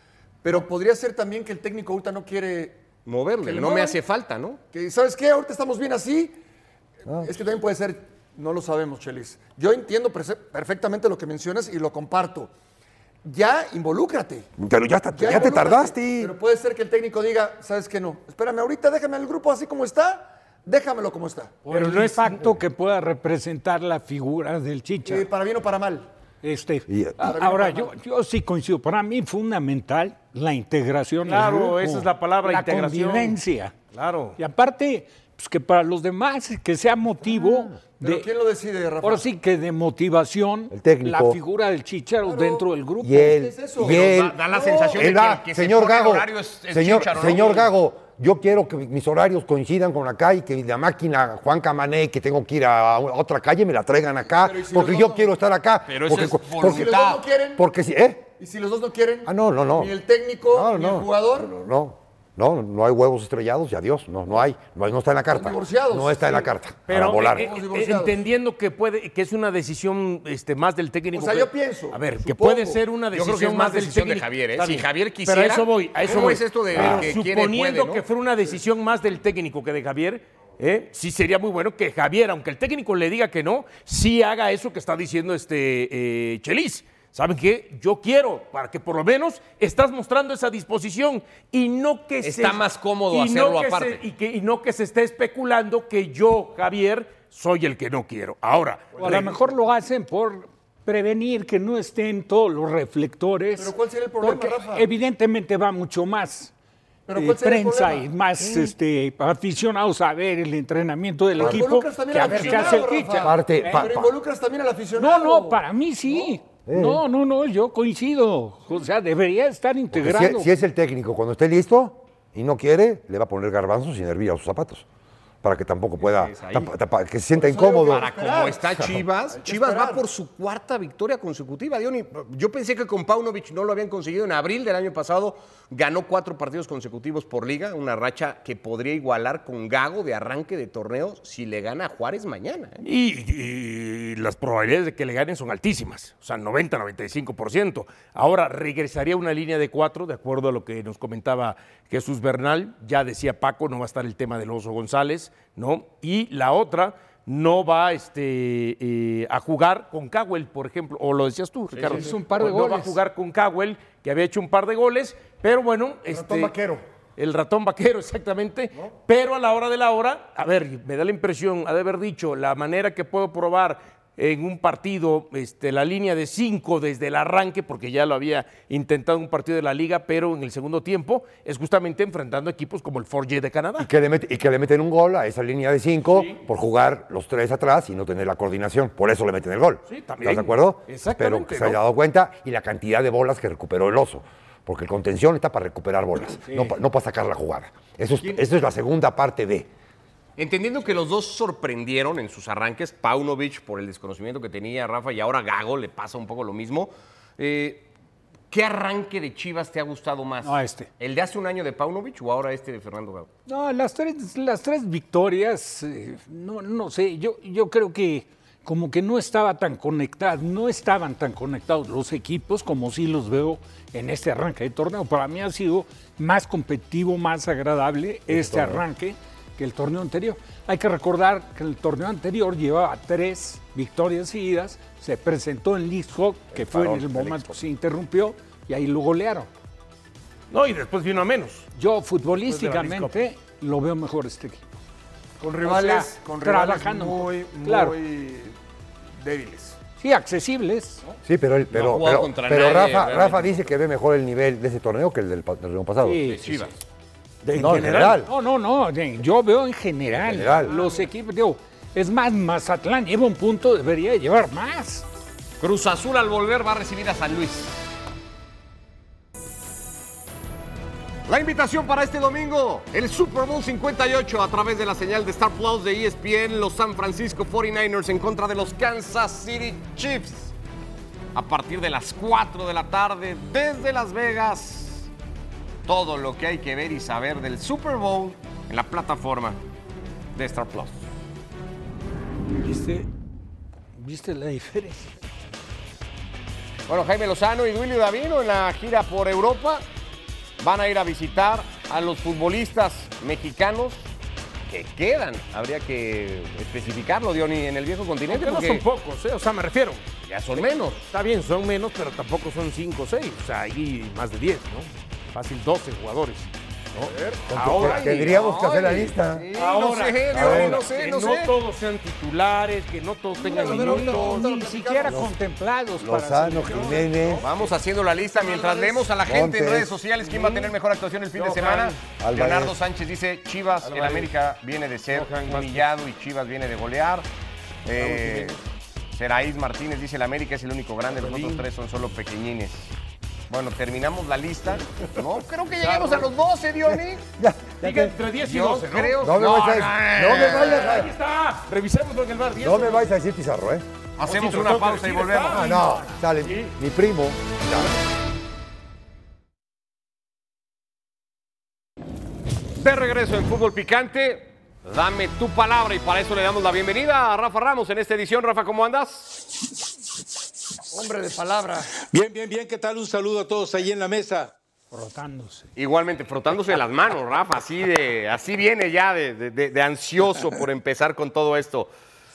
Pero podría ser también que el técnico ahorita no quiere... Moverle, que le no me muevan. hace falta, ¿no? Que, ¿Sabes qué? Ahorita estamos bien así. Es que también puede ser, no lo sabemos, Chelis. Yo entiendo perse- perfectamente lo que mencionas y lo comparto. Ya involúcrate. Pero ya, está- ya te involúcrate. tardaste. Pero puede ser que el técnico diga, ¿sabes qué? No, espérame, ahorita déjame el grupo así como está, déjamelo como está. Pero no es facto que pueda representar la figura del Chicha. Eh, para bien o para mal. Este, Y- a- ahora, yo, yo sí coincido. Para mí fundamental la integración. del Claro, grupo. esa es la palabra, integración. convivencia. Claro. Y aparte, pues que para los demás, que sea motivo Ah. ¿Pero de. quién lo decide, Rafa? Ahora sí que de motivación, técnico. la figura del chicharo dentro del grupo. Y él, y él, da, la sensación él va, señor Gago, señor, señor Gago, yo quiero que mis horarios coincidan con acá y que la máquina Juan Camané, que tengo que ir a, a otra calle, me la traigan acá, Pero, ¿y si porque los yo dos no? quiero estar acá. Pero eso porque, es porque- voluntad. ¿Y si los dos no quieren? Porque si, ¿eh? ¿Y si los dos no quieren? Ah, no, no, no. Ni el técnico, ni el no. jugador. No, no. No, no hay huevos estrellados y adiós. No, no hay. No, hay- no está en la carta. divorciados. No está en la carta. Para Pero volar. eh, eh, entendiendo que puede, que es una decisión este, más del técnico. O sea, que- yo pienso, A ver, que supongo. puede ser una Yo creo decisión que es más más del decisión de técnico. Javier, ¿eh? Está Si bien. Javier Pero a quisiera, eso voy, a eso ¿cómo voy. es esto de Pero que quiere, suponiendo puede, no? que fuera una decisión más del técnico que de Javier, ¿eh? sí sería muy bueno que Javier, aunque el técnico le diga que no, sí haga eso que está diciendo este eh, Chelis. ¿Saben qué? Yo quiero, para que por lo menos estás mostrando esa disposición y no que se- Está más cómodo y no hacerlo que se- aparte. y, que- y no que se esté especulando que yo, Javier, soy el que no quiero. Ahora, eh, O a lo mejor lo hacen por prevenir que no estén todos los reflectores. Pero ¿cuál sería el problema, porque Rafa? Evidentemente va mucho más. Pero eh, ¿cuál sería el prensa y problema? más Sí. este, aficionados a ver el entrenamiento del Pero equipo involucras también que a al ver qué hace aficionado, el Rafa. Chicha. Parte- Eh, pa- Pero pa- involucras también al aficionado. no, no, para mí sí. No, no, no, yo coincido. O sea, debería estar Eh. Porque integrado. Pues Si, si es el técnico, cuando esté listo y no quiere, le va a poner garbanzos y nervios a sus zapatos. Para que tampoco pueda. tapa- tapa- que se sienta incómodo. Para como está Chivas, Chivas va por su cuarta victoria consecutiva. Diony. Yo pensé que con Paunovic no lo habían conseguido. En abril del año pasado ganó cuatro partidos consecutivos por liga, una racha que podría igualar con Gago de arranque de torneo si le gana a Juárez mañana. ¿eh? Y, y las probabilidades de que le ganen son altísimas, o sea, 90-95%. Ahora regresaría a una línea de cuatro, de acuerdo a lo que nos comentaba Jesús Bernal. Ya decía Paco, no va a estar el tema del Oso González, ¿no? Y la otra no va este, eh, a jugar con Cowell, por ejemplo, o lo decías tú, Ricardo. sí, sí. Un par de O No va a goles. jugar con Cowell, que había hecho un par de goles, pero bueno. El ratón vaquero. El ratón vaquero, exactamente. Pero a la hora de la hora, a ver, me da la impresión, ha de haber dicho, la manera que puedo probar en un partido, este, la línea de cinco desde el arranque, porque ya lo había intentado en un partido de la liga, pero en el segundo tiempo, es justamente enfrentando equipos como el Forge de Canadá. Que le mete- y que le meten un gol a esa línea de cinco por jugar los tres atrás y no tener la coordinación. Por eso le meten el gol. Sí, también. ¿Estás de acuerdo? Pero Exactamente, que se ¿no? haya dado cuenta y la cantidad de bolas que recuperó el oso. Porque el contención está para recuperar bolas, Sí. no, pa- no para sacar la jugada. Eso es, eso es la segunda parte de. Entendiendo que los dos sorprendieron en sus arranques, Paunovic por el desconocimiento que tenía Rafa y ahora Gago le pasa un poco lo mismo. eh, ¿Qué arranque de Chivas te ha gustado más? No, este. ¿El de hace un año de Paunovic o ahora este de Fernando Gago? No, las tres, las tres victorias, eh, no, no sé, yo, yo creo que como que no estaba tan conectado, no estaban tan conectados los equipos como sí los veo en este arranque de torneo. Para mí ha sido más competitivo, más agradable este torneo. arranque que el torneo anterior. Hay que recordar que el torneo anterior llevaba tres victorias seguidas, se presentó en Leeds Hawk, que fue en parón el del momento que se interrumpió, y ahí lo golearon. No, y después vino a menos. Yo futbolísticamente lo veo mejor este equipo. Con rivales, O sea, con rivales trabajando. muy, muy Claro. débiles. Sí, accesibles. Sí, pero, él- pero, jugó pero- contra pero nadie, Rafa, realmente. Rafa dice que ve mejor el nivel de ese torneo que el del pa- del torneo pasado. Sí, De Chivas. De- no, en general. No, no, no. de- Yo veo en general. En general. Los equipos, digo, es más, Mazatlán lleva un punto, debería llevar más. Cruz Azul al volver va a recibir a San Luis. La invitación para este domingo, el Super Bowl 58 a través de la señal de Star Plus de E ESPN, los San Francisco 49ers en contra de los Kansas City Chiefs. A partir de las 4 de la tarde desde Las Vegas, todo lo que hay que ver y saber del Super Bowl en la plataforma de Star Plus. ¿Viste? ¿Viste la diferencia? Bueno, Jaime Lozano y Duilio Davino en la gira por Europa van a ir a visitar a los futbolistas mexicanos que quedan. Habría que especificarlo, Diony, en el viejo continente. porque Aunque no son pocos, ¿eh? o sea, me refiero. Ya son menos. Está bien, son menos, pero tampoco son 5 o 6. O sea, hay más de 10, ¿no? Fácil 12 jugadores. Ahora, tendríamos que hacer la oye, lista. sí, Ahora, no sé, a Diego, ver. no sé, Que no no sé. todos sean titulares, que no todos tengan minutos. ni siquiera Los- contemplados. Lozano, Jiménez. Vamos haciendo la lista mientras leemos a la gente en Montes. redes sociales quién va a tener mejor actuación el fin de semana. Álvarez. Leonardo Sánchez dice, Chivas en Álvarez. América viene de ser humillado y Chivas viene de golear. Eh, Seraís Martínez dice, el América es el único grande, los otros tres son solo pequeñines. Bueno, terminamos la lista. No, creo que llegamos a los 12, Diony. Diga entre 10 y Yo 12, ¿no? creo- No me No, vayas a- no me vayas a- Ahí está. Revisémoslo en el bar. 10. No me vais a decir Pizarro, ¿eh? Hacemos una pausa y volvemos. Ah, no, sale mi primo. De regreso en Fútbol Picante, dame tu palabra y para eso le damos la bienvenida a Rafa Ramos en esta edición. Rafa, ¿cómo andas? Hombre de palabra. Bien, bien, bien. ¿Qué tal? Un saludo a todos ahí en la mesa. Frotándose. Igualmente, frotándose las manos, Rafa, así, de, así viene ya de, de- de- de ansioso por empezar con todo esto.